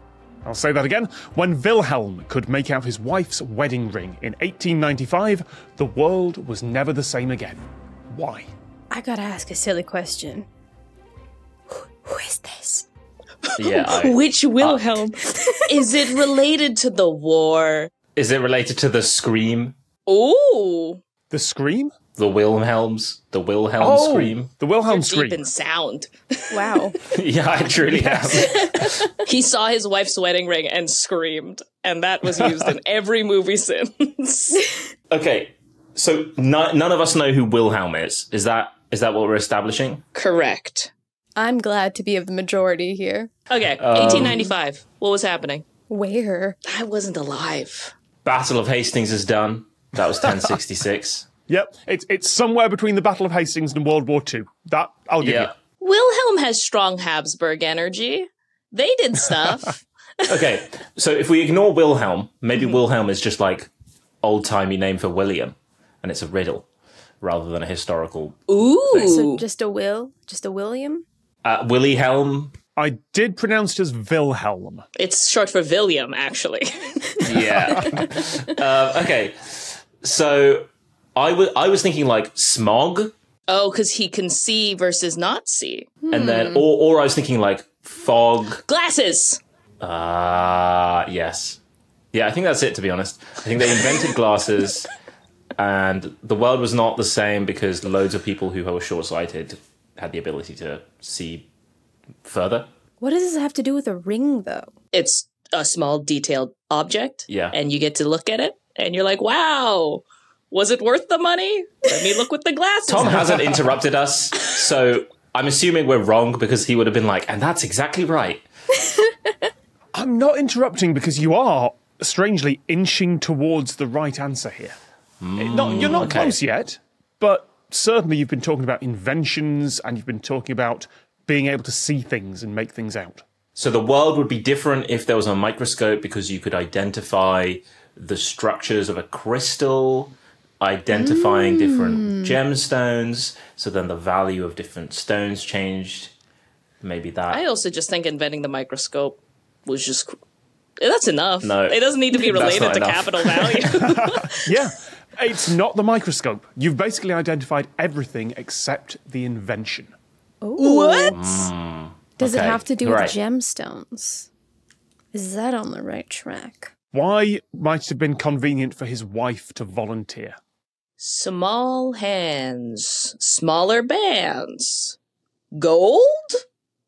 I'll say that again. When Wilhelm could make out his wife's wedding ring in 1895, the world was never the same again. Why? I gotta ask a silly question. Who, who is this? Yeah. I- Which Wilhelm? is it related to the war? is it related to the Scream? Ooh, The Scream? The Wilhelms? The Wilhelm Oh, Scream? the Wilhelm deep Scream. Deep in sound. Wow. Yeah, I truly am. He saw his wife's wedding ring and screamed, and that was used in every movie since. Okay, so no, none of us know who Wilhelm is. Is that is that what we're establishing? Correct. I'm glad to be of the majority here. Okay, um, 1895. What was happening? Where? I wasn't alive. Battle of Hastings is done. That was 1066. Yep, it's it's somewhere between the Battle of Hastings and World War II. That I'll give yeah. Wilhelm has strong Habsburg energy. They did stuff. Okay, so if we ignore Wilhelm, maybe Wilhelm is just like old timey name for William, and it's a riddle rather than a historical. Ooh. So just a Will? Just a William? Uh, Willy Helm. I did pronounce it as Wilhelm. it's short for William, actually. Yeah. uh, okay, so I wa- I was thinking like smog, oh, because he can see versus not see. and then or or I was thinking like fog. Glasses. Ah, yes. Yeah, I think that's it, to be honest. I think they invented glasses, and the world was not the same because loads of people who were short sighted had the ability to see further. What does this have to do with a ring, though? It's a small detailed object. Yeah. And you get to look at it, and you're like, wow, was it worth the money? Let me look with the glasses. Tom hasn't interrupted us, so I'm assuming we're wrong because he would have been like, and that's exactly right. I'm not interrupting because you are strangely inching towards the right answer here. It- not, you're not mm, okay. close yet, but certainly you've been talking about inventions and you've been talking about being able to see things and make things out. So the world would be different if there was a microscope because you could identify the structures of a crystal, identifying different mm. gemstones. So then the value of different stones changed. Maybe that. I also just think inventing the microscope was just. cr- That's enough. No. It doesn't need to be related to enough. capital value. Yeah, it's not the microscope. You've basically identified everything except the invention. what? Mm. Does it have to do with right. gemstones? Is that on the right track? Why might it have been convenient for his wife to volunteer? Small hands, smaller bands. Gold?